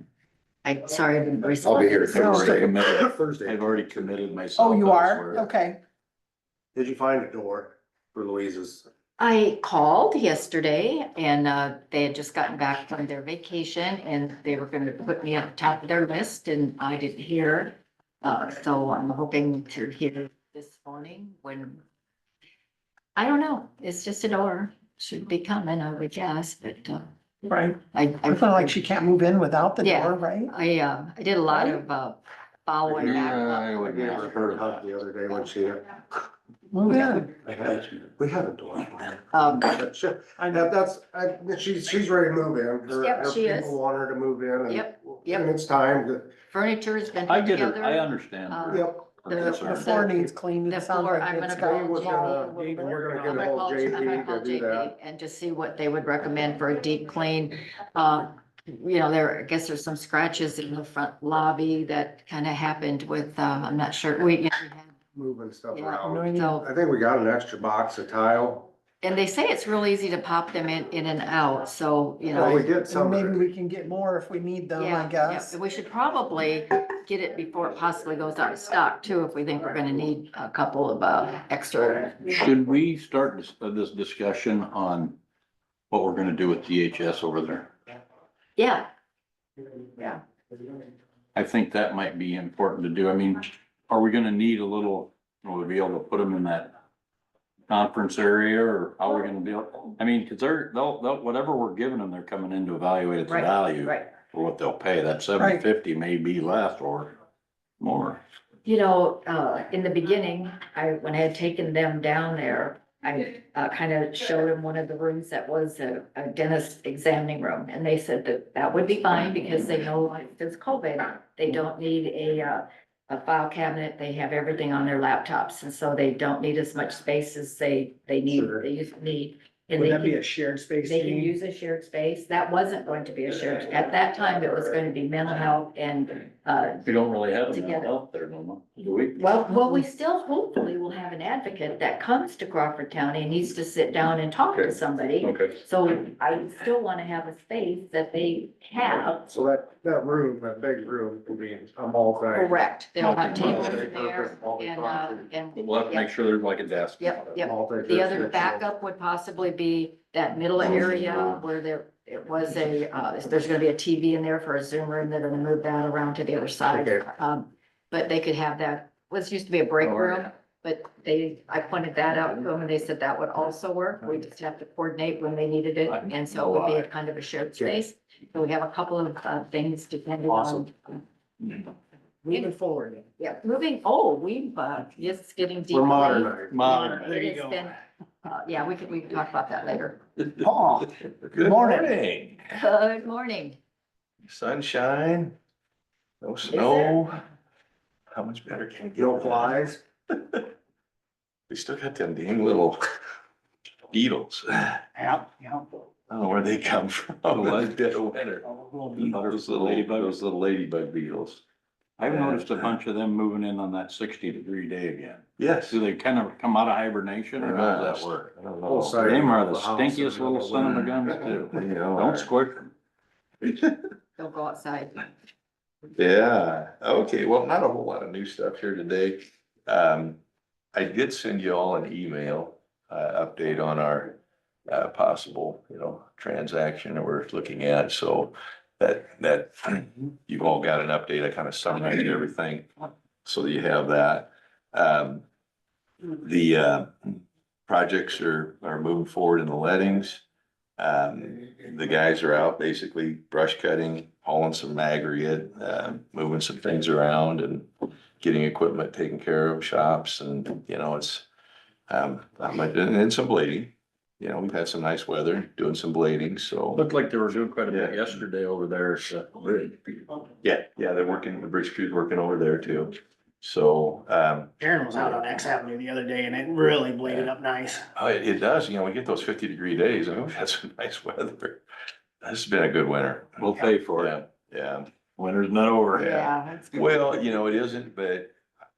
I, sorry, I didn't I'll be respond. here I've already Thursday. committed- Thursday. I've already committed myself. Oh, you are? elsewhere. Okay. Did you find a door for Louise's? I called yesterday and uh, they had just gotten back from their vacation and they were gonna put me at the top of their list and I didn't hear. Uh, so I'm hoping to hear this morning when. I don't know, it's just a door, should be coming, I would guess, but uh, Right. I. I- It's not like she can't move in without the Yeah. door, right? I, uh, I did a lot of uh, following back. Yeah, up. I I would uh, gave her never her heard hug of the other day when she, Move in. I had- we had a door. Um, Shit. I That, know. that's, I, she's, she's ready to move in. Her- Yep, her she is. People want her to move in and. Yep, yep. And it's time to, Furniture's been I put get it, together. I understand. Uh, her- yep. her the- The concern. the- floor needs cleaned. the It sounds floor, like I'm it's gonna got- Dave was gonna, we're I'm gonna get gonna call- ahold of I'm gonna JP call to do JP that. and just see what they would recommend for a deep clean. Uh, you know, there, I guess there's some scratches in the front lobby that kind of happened with, um, I'm not sure, we, you know, Moving stuff Yeah. around. we had- so, I think we got an extra box of tile. and they say it's real easy to pop them in, in and out, so, you know. Well, we did So some maybe of it. we can get more if we need them, Yeah, I yeah, guess. but We should probably get it before it possibly goes out of stock too, if we think we're gonna need a couple of, uh, extra. Should we start this, uh, this discussion on what we're gonna do with DHS over there? Yeah, I think that might be important to do. I mean, are we gonna need a little, will we be able to put them in that conference area or how are we gonna deal? I mean, cause they're, they'll, they'll, whatever we're giving them, they're coming in to evaluate its Right, value right. for what they'll pay. That seven Right. fifty may be less or more. You know, uh, in the beginning, I, when I had taken them down there, I, uh, kind of showed them one of the rooms that was a, a dentist examining room. And they said that that would be fine because they know like, there's COVID. They don't need a, uh, a file cabinet. They have everything on their laptops. And so they don't need as much space as they, they need, Sure. they used to need. And Would they that be can- a shared space? they can meeting? use a shared space. That wasn't going to be a shared, at that time, it was going to be mental health and, uh, We don't really have them Together. out there, no, do we? well, well, we still hopefully will have an advocate that comes to Crawford County and needs to sit down and talk to Okay. somebody. Okay. So I still want to have a space that they have. So that, that room, that big room will be a multi. Correct. They'll have tables there Multi-purpose, and, uh, and, We'll have to make sure there's like a desk. yep, yep. The other multi-jurisdictional. backup would possibly be that middle Oh. area where there, it was a, uh, there's gonna be a TV in there for a Zoom room. They're gonna move that around to the other side. Okay. Um, but they could have that, was used to be a break Oh, room. yeah. But they, I pointed that out to them and they said that would also work. We just have to coordinate when they needed it. And so it would be a kind of a shared space. So we have a couple of uh, things depending on. Mm. Moving forward. Yeah, moving, oh, we've, uh, just getting deep. We're modernized. Modern. It has been- uh, Yeah, we could, we can talk about that later. Paul, Good morning. morning. Good morning. Sunshine, no there? snow. How much better can it get? No flies. We still got them dang little beetles. I yeah, yeah. don't know where they come from. Oh, in the Dead of winter. Those little, Ladybug. those little ladybug beetles. I've Yeah. noticed a bunch of them moving in on that sixty degree day again. Yes. Do they kind of come out of hibernation or how does that work? I don't Whole know. side Them are of the house stinkiest and little all son of a that. guns too. They are. Don't squirt them. Don't go outside. Yeah, okay, well, not a whole lot of new stuff here today. Um, I did send you all an email, uh, update on our. Uh, possible, you know, transaction that we're looking at, so that, that, you've all got an update, I kind of summarized everything. So that you have that, um. The, uh, projects are, are moving forward in the lettings. Um, the guys are out basically brush cutting, hauling some aggregate, uh, moving some things around and getting equipment taken care of, shops and, you know, it's, um, not much- and and some blading. You know, we've had some nice weather, doing some blading, so. Looked like they were doing quite a bit Yeah. yesterday over there, so. Yeah, yeah, they're working, the bridge crew's working over there too. So, um, Aaron was out on X Avenue the other day and it really bladed up nice. oh, it, it does, you know, we get those fifty degree days. I mean, we've had some nice weather. This has been a good winter. We'll pay for it. Yeah, yeah. Winter's not over. Yeah. that's good. Well, you know, it isn't, but